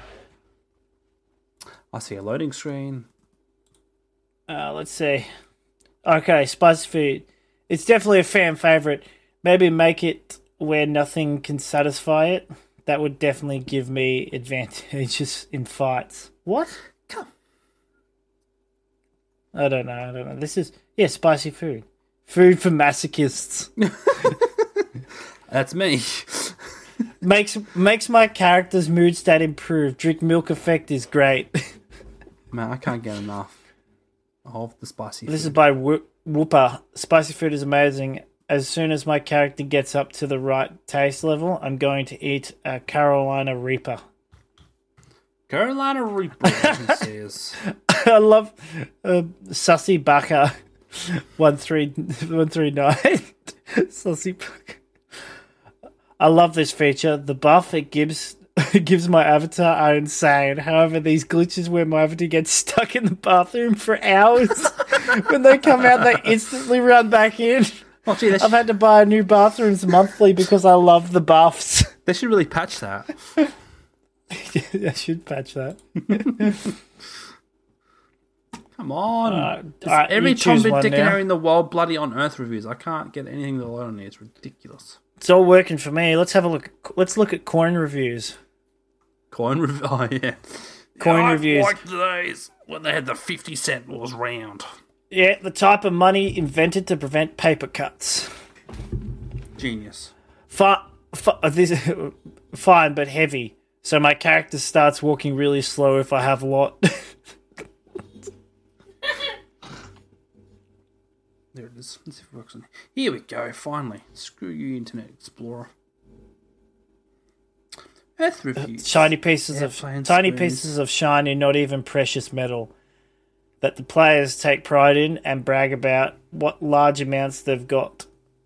I see a loading screen. Uh, let's see. Okay, spicy food. It's definitely a fan favorite. Maybe make it where nothing can satisfy it. That would definitely give me advantages in fights. What? Come. I don't know. I don't know. This is yeah, spicy food. Food for masochists. That's me. makes makes my character's mood stat improve. Drink milk effect is great. Man, I can't get enough of the spicy. This is food. by Who- Whooper. Spicy food is amazing. As soon as my character gets up to the right taste level, I'm going to eat a Carolina Reaper. Carolina Reaper. he says. I love uh, Sussy Bucker one three one three nine Sussy Bucker. I love this feature. The buff it gives it gives my avatar are insane. However, these glitches where my avatar gets stuck in the bathroom for hours when they come out, they instantly run back in. Oh, gee, they, I've should, had to buy new bathrooms monthly because I love the buffs. they should really patch that. I should patch that. Come on. It's Alright, you Uh, every Tom choose Dick one and now. Harry in the world bloody on Earth reviews. I can't get anything to load on here. It's ridiculous. It's all working for me. Let's have a look. Let's look at coin reviews. Coin review. Oh yeah. Coin I reviews. liked those when they had the fifty cent was round. Yeah, the type of money invented to prevent paper cuts. Genius. Fi fi- uh, this, fine, but heavy. So my character starts walking really slow if I have a lot. There it is. Let's see if it works. On. Here we go. Finally. Screw you, Internet Explorer. Uh, Earth review. tiny pieces of Airplane tiny screens. pieces of shiny, not even precious metal that the players take pride in and brag about. What large amounts they've got.